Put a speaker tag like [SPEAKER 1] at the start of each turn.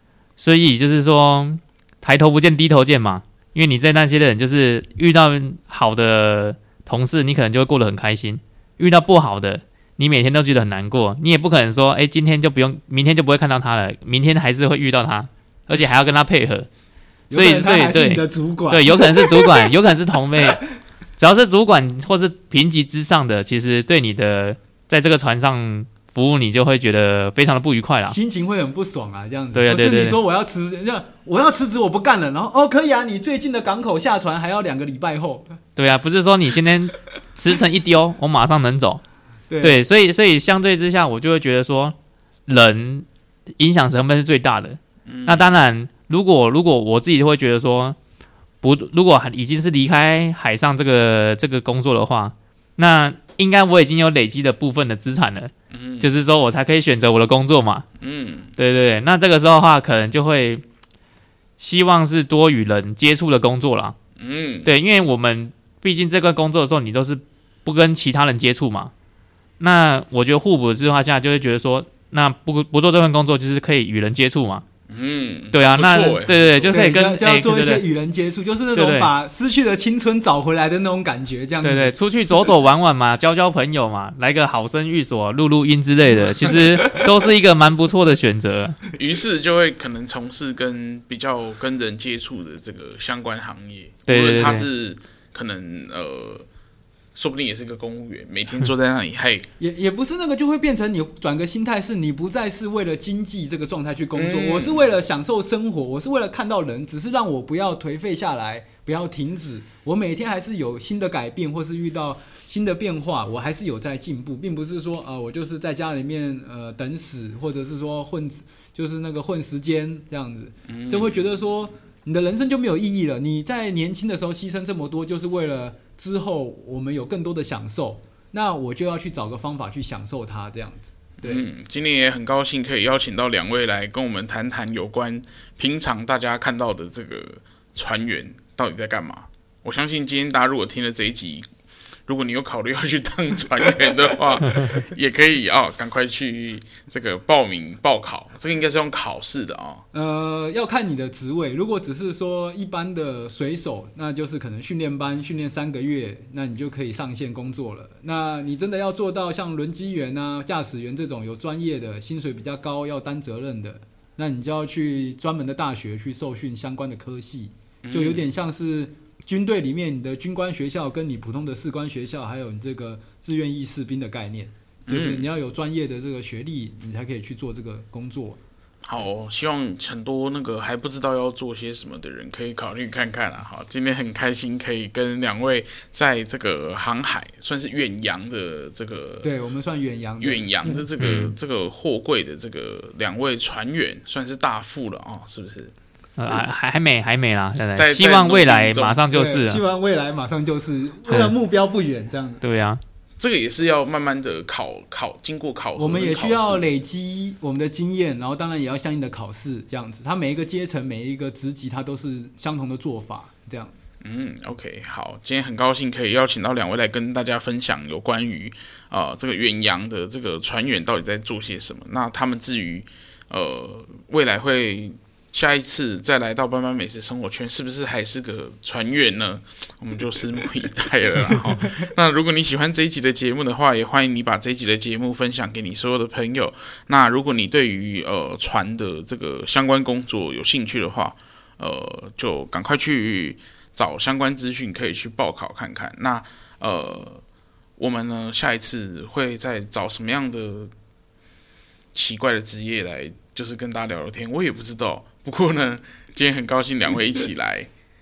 [SPEAKER 1] 所以就是说抬头不见低头见嘛。因为你在那些的人，就是遇到好的同事，你可能就会过得很开心；遇到不好的，你每天都觉得很难过。你也不可能说，哎，今天就不用，明天就不会看到他了，明天还是会遇到他，而且还要跟他配合。所以，所以对，对，有可能是主管，有可能是同辈，只要是主管或是评级之上的，其实对你的在这个船上。服务你就会觉得非常的不愉快啦，
[SPEAKER 2] 心情会很不爽啊，这样子。
[SPEAKER 1] 对啊，对对对。
[SPEAKER 2] 不是你说我要辞职，我要辞职，我不干了。然后哦，可以啊，你最近的港口下船还要两个礼拜后。
[SPEAKER 1] 对啊，不是说你今天辞呈一丢，我马上能走。
[SPEAKER 2] 对，
[SPEAKER 1] 对，所以所以相对之下，我就会觉得说，人影响成本是最大的。嗯。那当然，如果如果我自己会觉得说，不，如果已经是离开海上这个这个工作的话，那应该我已经有累积的部分的资产了。嗯，就是说我才可以选择我的工作嘛。嗯，对对对，那这个时候的话，可能就会希望是多与人接触的工作啦。嗯，对，因为我们毕竟这个工作的时候，你都是不跟其他人接触嘛。那我觉得互补的情况下，就会觉得说，那不不做这份工作，就是可以与人接触嘛。嗯，对啊，那对对对，就可以跟
[SPEAKER 2] 就要做一些与人接触，就是那种把失去的青春找回来的那种感觉，这样子。
[SPEAKER 1] 对对，出去走走玩玩嘛，交交朋友嘛，来个好生寓所录录音之类的，其实都是一个蛮不错的选择。
[SPEAKER 3] 于是就会可能从事跟比较跟人接触的这个相关行
[SPEAKER 1] 业，对，
[SPEAKER 3] 他是可能呃。说不定也是个公务员，每天坐在那里，嘿，
[SPEAKER 2] 也也不是那个，就会变成你转个心态，是你不再是为了经济这个状态去工作，嗯，我是为了享受生活，我是为了看到人，只是让我不要颓废下来，不要停止，我每天还是有新的改变，或是遇到新的变化，我还是有在进步，并不是说呃，我就是在家里面呃等死，或者是说混，就是那个混时间这样子，就会觉得说你的人生就没有意义了。你在年轻的时候牺牲这么多，就是为了。之后我们有更多的享受，那我就要去找个方法去享受它，这样子。对，
[SPEAKER 3] 嗯，今天也很高兴可以邀请到两位来跟我们谈谈有关平常大家看到的这个船员到底在干嘛。我相信今天大家如果听了这一集，如果你有考虑要去当船员的话，也可以啊，赶快去这个报名报考。这个应该是用考试的啊。
[SPEAKER 2] 呃，要看你的职位。如果只是说一般的水手，那就是可能训练班训练三个月，那你就可以上线工作了。那你真的要做到像轮机员啊、驾驶员这种有专业的、薪水比较高、要担责任的，那你就要去专门的大学去受训相关的科系，就有点像是。军队里面，你的军官学校跟你普通的士官学校，还有你这个志愿役士兵的概念，就是你要有专业的这个学历，你才可以去做这个工作。
[SPEAKER 3] 好，希望很多那个还不知道要做些什么的人可以考虑看看啊！好，今天很开心可以跟两位在这个航海算是远洋的这个，
[SPEAKER 2] 对我们算远洋
[SPEAKER 3] 远洋的这个、
[SPEAKER 1] 嗯、
[SPEAKER 3] 这个货柜的这个两位船员算是大副了啊，是不是？
[SPEAKER 1] 呃，还还没还没啦，现在希望未来马上就是，
[SPEAKER 2] 希望未来马上就是，为了目标不远，这样。
[SPEAKER 1] 对呀，
[SPEAKER 3] 这个也是要慢慢的考考，经过考，
[SPEAKER 2] 我们也需要累积我们的经验，然后当然也要相应的考试，这样子。它每一个阶层，每一个职级，它都是相同的做法，这样。
[SPEAKER 3] 嗯，OK，好，今天很高兴可以邀请到两位来跟大家分享有关于啊、呃、这个远洋的这个船员到底在做些什么。那他们至于呃未来会。下一次再来到斑斑美食生活圈，是不是还是个船员呢？我们就拭目以待了。好，那如果你喜欢这一集的节目的话，也欢迎你把这一集的节目分享给你所有的朋友。那如果你对于呃船的这个相关工作有兴趣的话，呃，就赶快去找相关资讯，可以去报考看看。那呃，我们呢下一次会再找什么样的奇怪的职业来，就是跟大家聊聊天？我也不知道。不过呢，今天很高兴两位一起来。